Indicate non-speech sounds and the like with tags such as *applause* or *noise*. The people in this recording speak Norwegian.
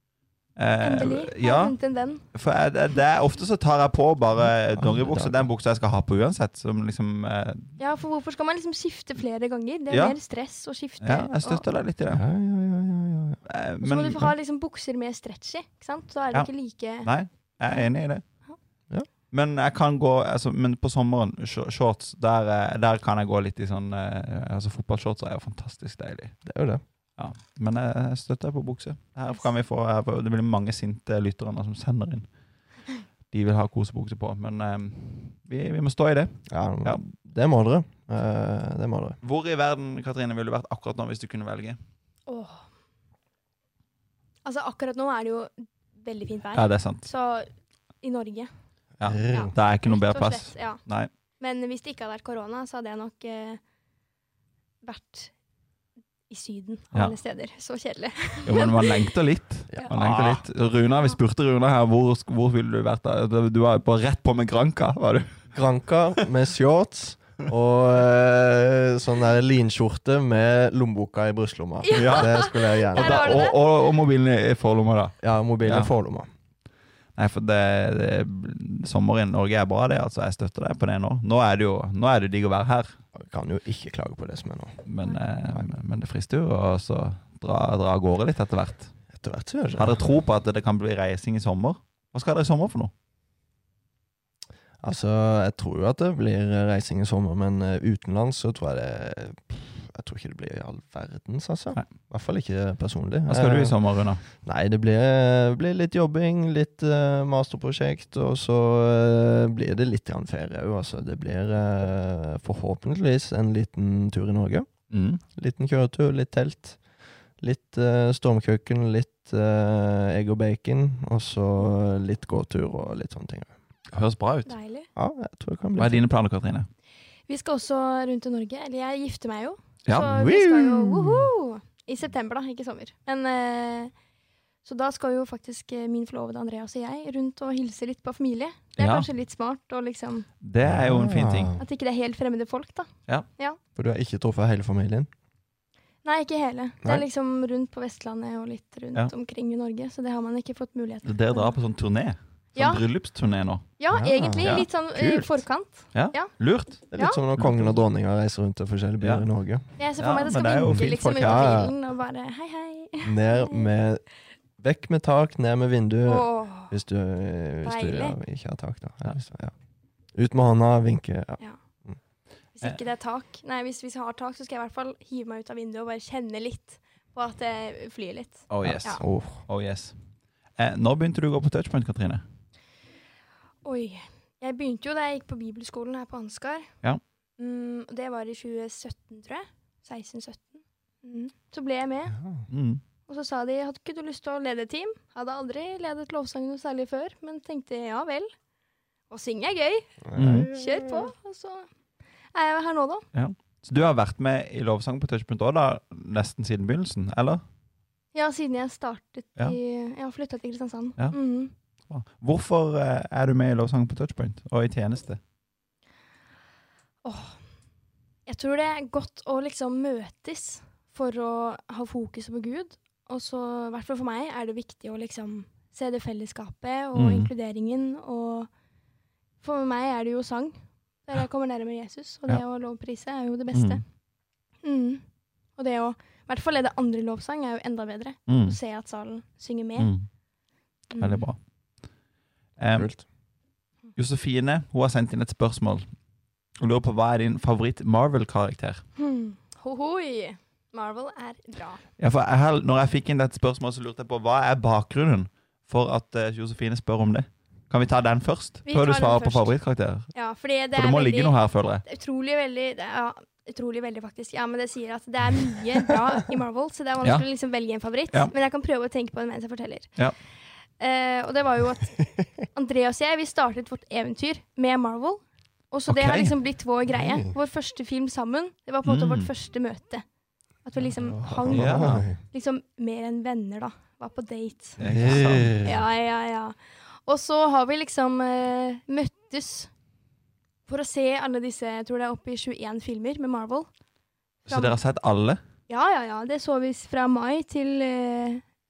Eh, Endelig har jeg ja, funnet en venn. for jeg, det- det er ofte så tar jeg på bare dongeribuksa. det er- Den buksa jeg skal ha på uansett. Som liksom eh, Ja, for hvorfor skal man liksom skifte flere ganger? Det er Ja. mer stress å skifte. Ja, jeg og- støtter deg litt i Ja, det. ja, ja, ja, ja, ja. Eh, Og så må Men du få ha liksom bukser med stretch i, ikke sant? Så er det Ja. ikke like... Nei, jeg er enig i det. Ja. Men jeg kan gå altså, Men på sommeren, sh- shorts, der, eh, der kan jeg gå litt i sånn eh, Altså Fotballshorts er jo fantastisk deilig. Det er jo det. Ja. Men jeg jeg støtter på bukse. Her kan vi få, her, får- det blir mange sinte lyttere nå som sender inn. De vil ha kosebukse på, men eh, vi, vi må stå i det. Ja, Ja. Det må dere. Eh, det må dere. Hvor i verden Katrine, ville du vært akkurat nå hvis du kunne velge? Åh. Altså, akkurat nå er det jo veldig fint vær. Ja, det er sant. Så i Norge. Ja. Ja. Det er ikke noen rett bedre og plass. slett, Ja. Nei. Men hvis det ikke hadde vært korona, så hadde jeg nok eh, vært i Syden Ja. alle steder. Så kjedelig. Jo, men man lengter litt. Ja. Man lengter litt. Runa, vi spurte Runa her hvor, hvor ville du vært da. Du var på rett på med Granka, var du? Granka med shorts og eh, sånn der linskjorte med lommeboka i brystlomma. Ja. Det skulle jeg Og, gjerne. da, har du og, det. og, og mobilen i forlomma, da. Ja, mobilen Ja. i forlomma. Nei, for det, det Sommer i Norge er bra, det. Altså, jeg støtter deg på det nå. Nå er det jo nå er det digg å være her, Vi kan jo ikke klage på det som er nå. men, eh, men- men det frister jo å så dra, dra av gårde litt etter hvert. Etter hvert så gjør Har det dere tro på at det kan bli reising i sommer? Hva skal dere i sommer for noe? Altså, jeg tror jo at det blir reising i sommer, men eh, utenlands så tror jeg det Jeg tror ikke det blir i all verdens, altså. Nei. I hvert fall ikke personlig. Hva skal du Eh, i sommer, Runa? Nei, det blir, blir litt jobbing, litt eh, masterprosjekt, og så eh, blir det litt grann ferie òg, altså. Det blir eh, forhåpentligvis en liten tur i Norge. Mm. Liten kjøretur, litt telt. Litt eh, stormkjøkken, litt eh, egg og bacon, og så litt gåtur og litt sånne ting. Høres bra ut. Deilig. Ja, jeg tror det kan Hva bli er dine planer, Katrine? Vi skal også rundt i Norge. Eller jeg gifter meg jo. Ja. Så vi skal jo woho! I september, da. Ikke i sommer. Men eh, så da skal jo faktisk eh, min forlovede Andreas og jeg rundt og hilse litt på familie. Det er Ja. kanskje litt smart å liksom Det er jo en fin ting. Ah, At ikke det er helt fremmede folk, da. For du har ikke truffet hele familien? Nei, ikke hele. Det Nei. er liksom rundt på Vestlandet og litt rundt Ja. omkring i Norge. Så det har man ikke fått mulighet til. Dere drar på sånn turné. Sånn Ja. bryllupsturné nå. Ja, Ah, egentlig. ja. Litt sånn i Kult. forkant. Lurt. Det er litt Ja. som når kongen og dronninga reiser rundt til forskjellige byer Ja. i Norge. *laughs* Jeg ser Ja, for meg det skal men det er jo vinke fint liksom folk, ut ja, av ja. bilen og bare hei, hei. Ned med Vekk med tak, ned med vindu. Åh. Hvis du, eh, hvis du Deilig. ja, ikke har tak, da. Ja. Ja. Hvis, ja. Ut med hånda, vinke. Ja. Hvis ikke det er tak Nei, hvis vi har tak, så skal jeg i hvert fall hive meg ut av vinduet og bare kjenne litt på at det flyr litt. Oh yes. Ja. Åh. Oh yes. Eh, når begynte du å gå på touchpoint, Katrine? Oi. Jeg begynte jo da jeg gikk på bibelskolen her på Ansgar. Ja. Mm, og det var i 2017, tror jeg. 16-17. Mm. Så ble jeg med. Mm. Og så sa de hadde ikke du lyst til å lede et team? Hadde aldri ledet lovsang noe særlig før, men tenkte ja vel. Å synge er gøy. Mm. Kjør på. Og så er jeg her nå, da. Så du har vært med i lovsang på touchpoint òg, da? Nesten siden begynnelsen, eller? Ja, siden jeg startet Ja. i Jeg har flytta til Kristiansand. Ja. Mhm. Bra. Hvorfor eh, er du med i lovsang på touchpoint og i tjeneste? Jeg tror det er godt å liksom møtes for å ha fokuset på Gud. Og så, i hvert fall for meg, er det viktig å liksom se det fellesskapet og Mhm. inkluderingen. Og for meg er det jo sang. Der jeg kommer nærmere Jesus. Og det å lovprise er jo det beste. Mm. Og det å i hvert fall lede andre lovsang er jo enda bedre. Mm. Å se at salen synger med. Mm. Veldig bra. Um, Kult. Josefine hun har sendt inn et spørsmål. Hun lurer på hva er din favoritt-Marvel-karakter? Hmm. Hohoi! Marvel er bra. Ja, for jeg, har- når jeg fikk inn dette spørsmålet, så lurte jeg på hva er bakgrunnen for at eh, Josefine spør om det? Kan vi ta den først? Vi Før du tar den svarer på først. favorittkarakterer. Ja, fordi det For det må er ligge veldig noe her, føler jeg. Det er utrolig veldig det er, ja, Utrolig veldig, faktisk. Ja, men det sier at det er mye bra i Marvel, så det er vanskelig å liksom velge en favoritt. Ja. Men jeg kan prøve å tenke på den mens jeg forteller. Ja. Eh, og det var jo *laughs* at Andreas og jeg vi startet vårt eventyr med Marvel. Og så det Ok. har liksom blitt vår greie. Oi. Vår første film sammen. Det var på en måte Mm. vårt første møte. At vi liksom hang Ja. liksom mer enn venner, da. Var på date. Ikke sant? Ja, ja, ja. Og så har vi liksom eh, møttes for å se alle disse, jeg tror det er oppe i 21 filmer med Marvel. Så dere har sett alle? Ja, ja, ja. Det så vi fra mai til eh,